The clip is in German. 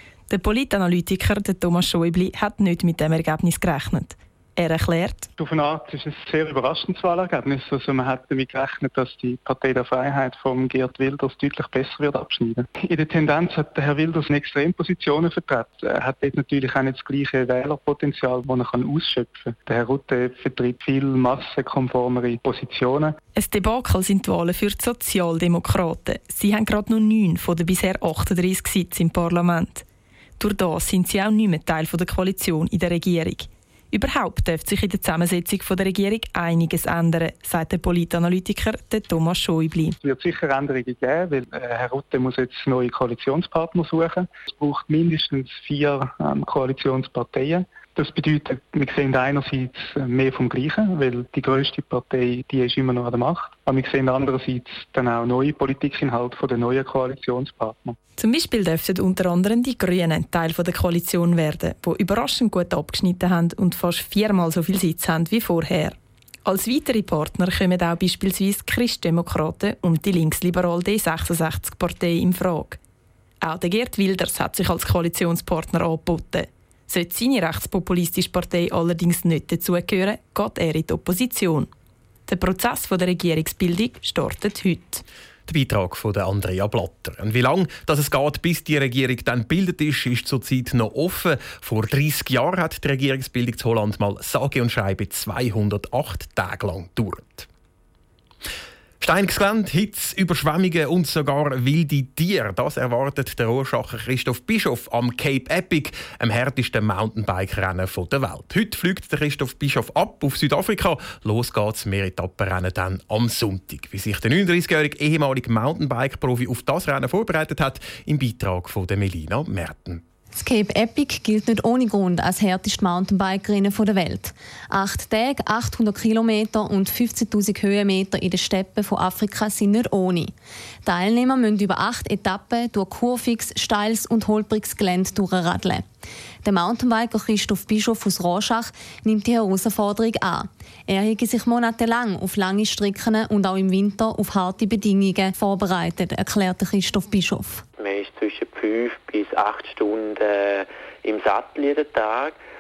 Der Politanalytiker Thomas Schäuble hat nicht mit dem Ergebnis gerechnet. Er erklärt. Auf eine Art ist es ein sehr überraschendes Wahlergebnis. Also man hat damit gerechnet, dass die Partei der Freiheit von Gerd Wilders deutlich besser wird abschneiden. In der Tendenz hat der Herr Wilders eine Extrempositionen vertreten. Er hat dort natürlich auch nicht das gleiche Wählerpotenzial, das er ausschöpfen kann. Der Herr Rutte vertritt viel massenkonformere Positionen. Ein Debakel sind die Wahlen für die Sozialdemokraten. Sie haben gerade noch neun von den bisher 38 Sitzen im Parlament. Durch das sind sie auch nicht mehr Teil der Koalition in der Regierung. Überhaupt dürfte sich in der Zusammensetzung der Regierung einiges ändern, sagt der Politanalytiker Thomas Schäuble. Es wird sicher Änderungen geben, weil äh, Herr Rutte muss jetzt neue Koalitionspartner suchen. Es braucht mindestens vier ähm, Koalitionsparteien. Das bedeutet, wir sehen einerseits mehr vom Gleichen, weil die grösste Partei, die ist immer noch an der Macht. Aber wir sehen andererseits dann auch neue Politikinhalte von den neuen Koalitionspartnern. Zum Beispiel dürften unter anderem die Grünen Teil der Koalition werden, die überraschend gut abgeschnitten haben und fast viermal so viel Sitz haben wie vorher. Als weitere Partner kommen auch beispielsweise Christdemokraten und die linksliberale D66-Partei in Frage. Auch der Gerd Wilders hat sich als Koalitionspartner angeboten. Sollte seine rechtspopulistische Partei allerdings nicht dazugehören, geht er in die Opposition. Der Prozess der Regierungsbildung startet heute. Der Beitrag von Andrea Blatter. Und wie lange es geht, bis die Regierung dann gebildet ist, ist zurzeit noch offen. Vor 30 Jahren hat die Regierungsbildung zu Holland mal sage und schreibe 208 Tage lang gedauert. Steiniges Gelände, Hitze, Überschwemmungen und sogar wilde Tiere. Das erwartet der Rohrschacher Christoph Bischof am Cape Epic, dem härtesten Mountainbike-Rennen der Welt. Heute fliegt der Christoph Bischof ab auf Südafrika. Los geht's, mehr Etappenrennen dann am Sonntag. Wie sich der 39-jährige ehemalige Mountainbike-Profi auf das Rennen vorbereitet hat, im Beitrag von Melina Merten. Das Cape Epic gilt nicht ohne Grund als härteste Mountainbike-Rennen der Welt. Acht Tage, 800 Kilometer und 15.000 Höhenmeter in den Steppen von Afrika sind nicht ohne. Teilnehmer müssen über acht Etappen durch kurviges, steiles und holpriges Gelände durchradeln. Der Mountainbiker Christoph Bischof aus Rorschach nimmt die Herausforderung an. Er habe sich monatelang auf lange Strecken und auch im Winter auf harte Bedingungen vorbereitet, erklärte Christoph Bischof. Fünf bis acht Stunden im Sattel jeden Tag.